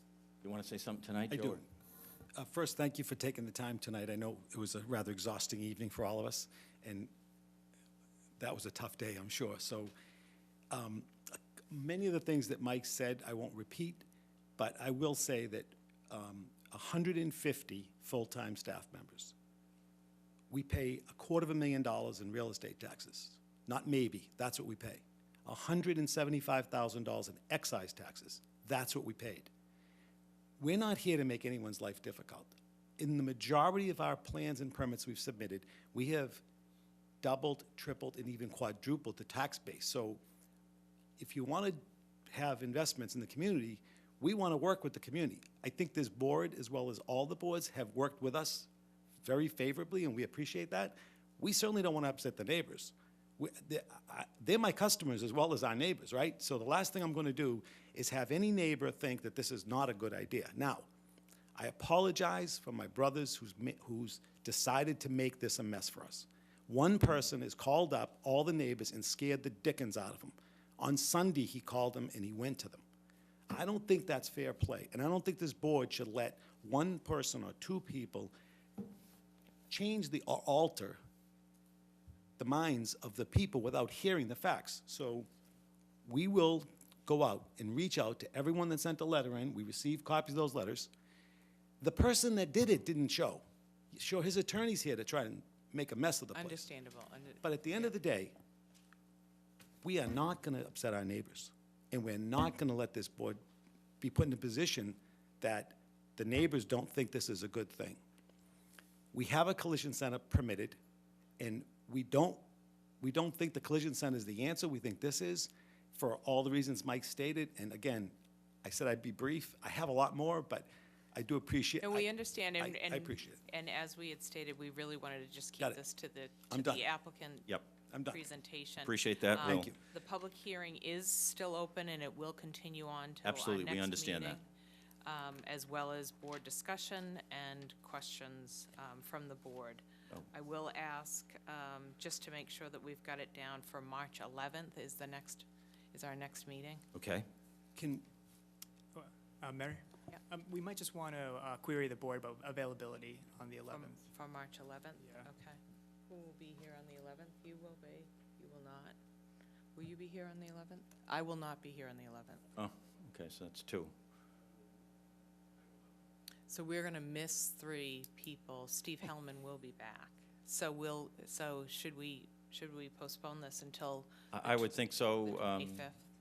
you want to say something tonight, I Joe? do. Uh, First, thank you for taking the time tonight. I know it was a rather exhausting evening for all of us, and that was a tough day, I'm sure. So um, many of the things that Mike said, I won't repeat, but I will say that um, 150 full-time staff members. We pay a quarter of a million dollars in real estate taxes. Not maybe, that's what we pay. $175,000 in excise taxes, that's what we paid. We're not here to make anyone's life difficult. In the majority of our plans and permits we've submitted, we have doubled, tripled, and even quadrupled the tax base. So if you want to have investments in the community, we want to work with the community. I think this board, as well as all the boards, have worked with us very favorably, and we appreciate that. We certainly don't want to upset the neighbors. We- they- I- They're my customers as well as our neighbors, right? So the last thing I'm going to do is have any neighbor think that this is not a good idea. Now, I apologize for my brothers who's, ma- who's decided to make this a mess for us. One person has called up all the neighbors and scared the dickens out of them. On Sunday, he called them and he went to them. I don't think that's fair play, and I don't think this board should let one person or two people change the, or alter the minds of the people without hearing the facts. So we will go out and reach out to everyone that sent a letter in. We received copies of those letters. The person that did it didn't show. Sure, his attorney's here to try and make a mess of the place. Understandable. Under- But at the end of the day, we are not going to upset our neighbors, and we're not going to let this board be put in a position that the neighbors don't think this is a good thing. We have a collision center permitted, and we don't, we don't think the collision center is the answer. We think this is, for all the reasons Mike stated. And again, I said I'd be brief. I have a lot more, but I do appreciate. No, we understand, and. I- I and- appreciate it. And as we had stated, we really wanted to just Got keep it. this to the, I'm to done. the applicant. Yep. I'm done. Presentation. Appreciate that, Um, Will. Thank you. The public hearing is still open, and it will continue on till our next Absolutely, we understand that. meeting, um, As well as board discussion and questions um, from the board. Oh. I will ask, um, just to make sure that we've got it down for March 11th is the next, is our next meeting. Okay. Can, Uh, Mary? Yeah. Um, We might just want to query the board about availability on the For- 11th. For March 11th? Yeah. Okay. Who will be here on the 11th? You will be, you will not. Will you be here on the 11th? I will not be here on the 11th. Oh, okay, so that's two. So we're going to miss three people. Steve Hellman will be back. So we'll, so should we, should we postpone this until I, I would think the so. um, 25th?